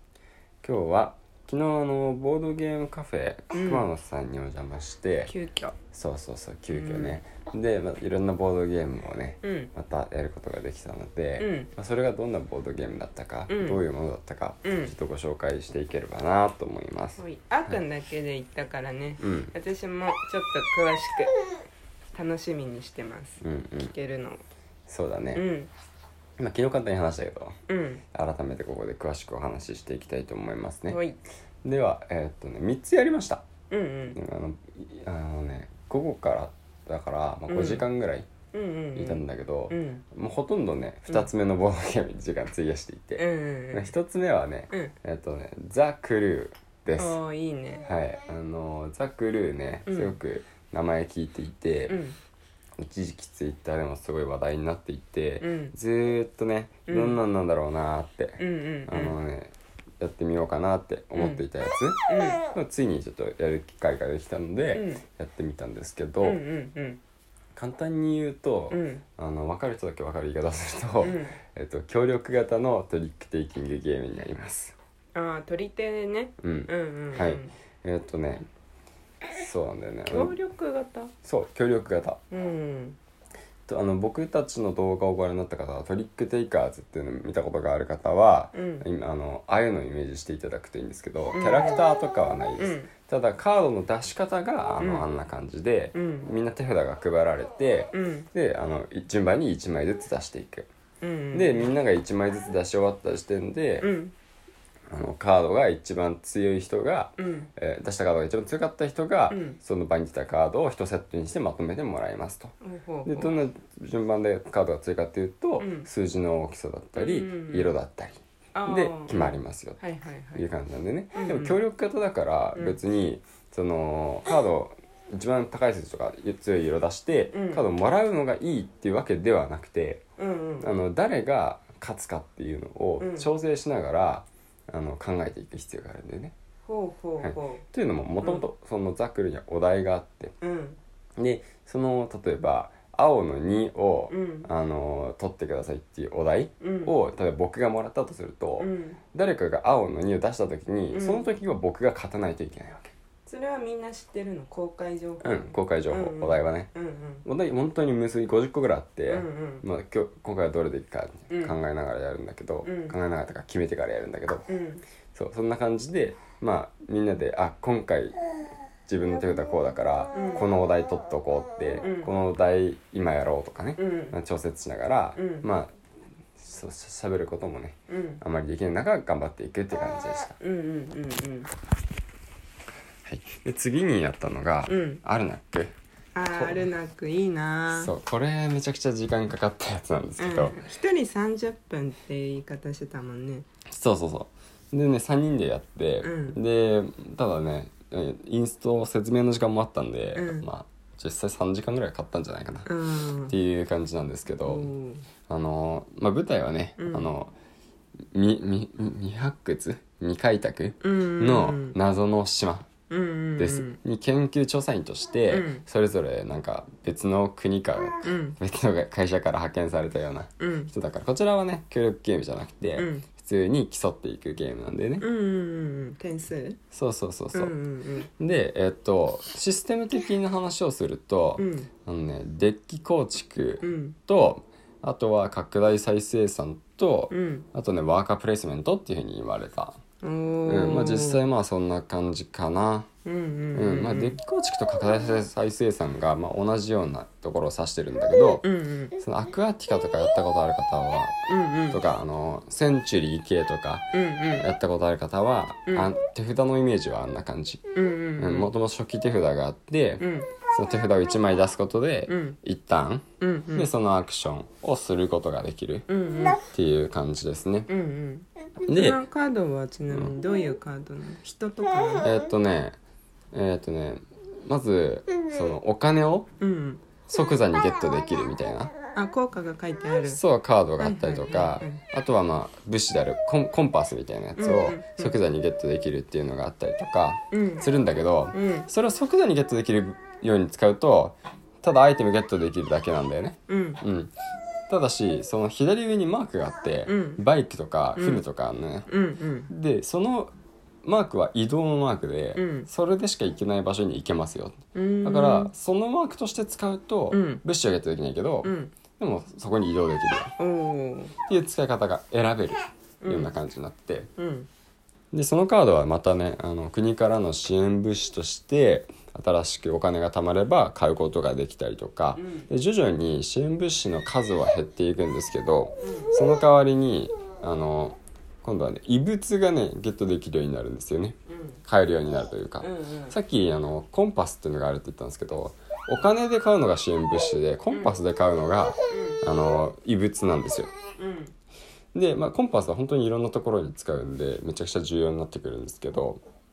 日は昨日あのボードゲームカフェ熊野さんにお邪魔して、急遽。そうそうそう急遽ね、で、まあ、いろんなボードゲームをね、うん。またやることができたので、うんまあ、それがどんなボードゲームだったか、うんどういうものだったか、うんちょっとご紹介していければなと思います。おいあーくんだけで行ったからね、うん私もちょっと詳しく楽しみにしてます。うんう聞ん、けるのを。そうだね、うん。まあ、昨日簡単に話したけどうん。改めてここで詳しくお話ししていきたいと思いますねおい。ではえーっとね3つやりましたうんうあん。のいあのね午後からだから、まあ、うん5時間ぐらいうんうん。いたんだけど、うん。もうほとんどね2つ目のボードゲームに時間費やしていうんうて、ん1つ目はね、うん。うん。えーっとねザ・クルーですはおーいいね。いあのザ・クルーねうんすごく名前聞いていて、うん。一時期ツイッターでもすごい話題になっていて、うんずーっとねうどんんなんなんだろうなーって、うんうんあのね、やってみようかなって思っていたやうん。つ、ついにちょっとやる機会ができたので、うんやってみたんですけど、うんうんうん簡単に言うと、うんあの分かる人だけ分かる言い方をすると、うん えっと、協力型のトリックテイキングゲームになります。ああ鳥手ねうんうんうんうんはいえっとねそうなんだよね協力型そう協力型うんとあの僕たちの動画をご覧になった方はトリックテイカーズっていうのを見たことがある方は、うん今あのああいうのをイメージしていただくといいんですけど、キャラクターとかはないです、うんただカードの出し方があの、うんあんな感じで、うんみんな手札が配られて、うんであのい順番に1枚ずつ出していく、うんでみんなが1枚ずつ出し終わった時点で、うんあのカードが一番強い人が、うんえー出したカードが一番強かった人が、うんその場に来たカードを1セットにしてまとめてもらいますと。ほうほうでどんな順番でカードが強いかっていうと、うん数字の大きさだったり、うんうんうん色だったりあーで決まりますよはいはいはというい感じなんでね、うんうんでも協力型だからうん別にそのカード一番高い数字とか強い色出して、うんカードもらうのがいいっていうわけではなくてうんうんあの誰が勝つかっていうのをうん調整しながら、あの考えていく必要があるんだよね。ほうほうほというのももともとそのザクルにはお題があってううんでその例えば青の2を、うんあの取ってくださいっていうお題うんを、例えば僕がもらったとすると、うん誰かが青の2を出した時に、うんその時は僕が勝たないといけないわけ、それはみんな知ってるの公開情報うん、公開情報、うんうんお題はねうんうんお題本当に無数に50個ぐらいあって、うんうんまあ、今日今回はどれでいくか考うえんながらやるんだけど、うん考えながらとか決めてからやるんだけど、うんそうそんな感じでまあみんなであ今回自分の手札こうだから、うんこのお題取っとこうって、うんこのお題今やろうとかね、うんまあ調節しながら、うんまあそうししゃべることもねうんあまりできない中頑張っていくって感じでした、うんうんうんうんはい、で次にやったのが、うんアルナックあーあるなくいいなそうこれめちゃくちゃ時間かかったやつなんですうんけど、一人三十分って言い方してたもんねそうそうそうでね3人でやって、うんでただねえインスト説明の時間もあったんで、うんまあ実際3時間ぐらいかかったんじゃないかな、っうんていう感じなんですけど、おーあのまあ舞台はね、うんあのみみ未発掘未開拓うんうんの謎の島うんうんです、に研究調査員として、うんそれぞれなんか別の国かうん別の会社から派遣されたようなうん人だからこちらはね協力ゲームじゃなくて、うん普通に競っていくゲームなんでね、うんうんうん点数そうそうそうそうう、んでえっとシステム的な話をすると、うんうんあのねデッキ構築うんと、あとは拡大再生産と、うんあとねワーカープレイスメントっていうふうに言われた、おうーんまあ、実際まあそんな感じかな、ううんんうんまあ、デッキ構築と拡大再生産がまあ同じようなところを指してるんだけど、うんうんそのアクアティカとかやったことある方はうんうんとかあのセンチュリー系とかうんやったことある方は、うんあ手札のイメージはあんな感じ、うんう、うんんもともと初期手札があって、うんその手札を1枚出すことで、うん一旦うんうんでそのアクションをすることができるうんうんっていう感じですね、うんうんでそのカードはちなみにどういうカードなの人とかえなのーっとねえーっとねまずそのお金をうん即座にゲットできるみたいなあ効果が書いてあるそうカードがあったりとはかいはいはいはいあとはまあ武士であるコンコンパスみたいなやつうんうんをうん即座にゲットできるっていうのがあったりとかうんするんだけどうんそれを即座にゲットできるように使うとただアイテムゲットできるだけなんだよね。うんうん、ただしその左上にマークがあって、うんバイクとかフルとかあるのね、うんうんでそのマークは移動のマークで、うんそれでしか行けない場所に行けますようんだからそのマークとして使うと、うん物資はゲットできないけど、うんでもそこに移動できるおおっていう使い方が選べるような感じになって、うんでそのカードはまたねあの国からの支援物資として新しくお金が貯まれば買うことができたりとか、うんで徐々に支援物資の数は減っていくんですけど、その代わりにあの今度はね異物がねゲットできるようになるんですよねうん買えるようになるというか、うんうんさっきあのコンパスっていうのがあるって言ったんですけどお金で買うのが支援物資でコンパスで買うのが、あの異物なんですよ。うんで、まあ、コンパスは本当にいろんなところに使うんでめちゃくちゃ重要になってくるんですけど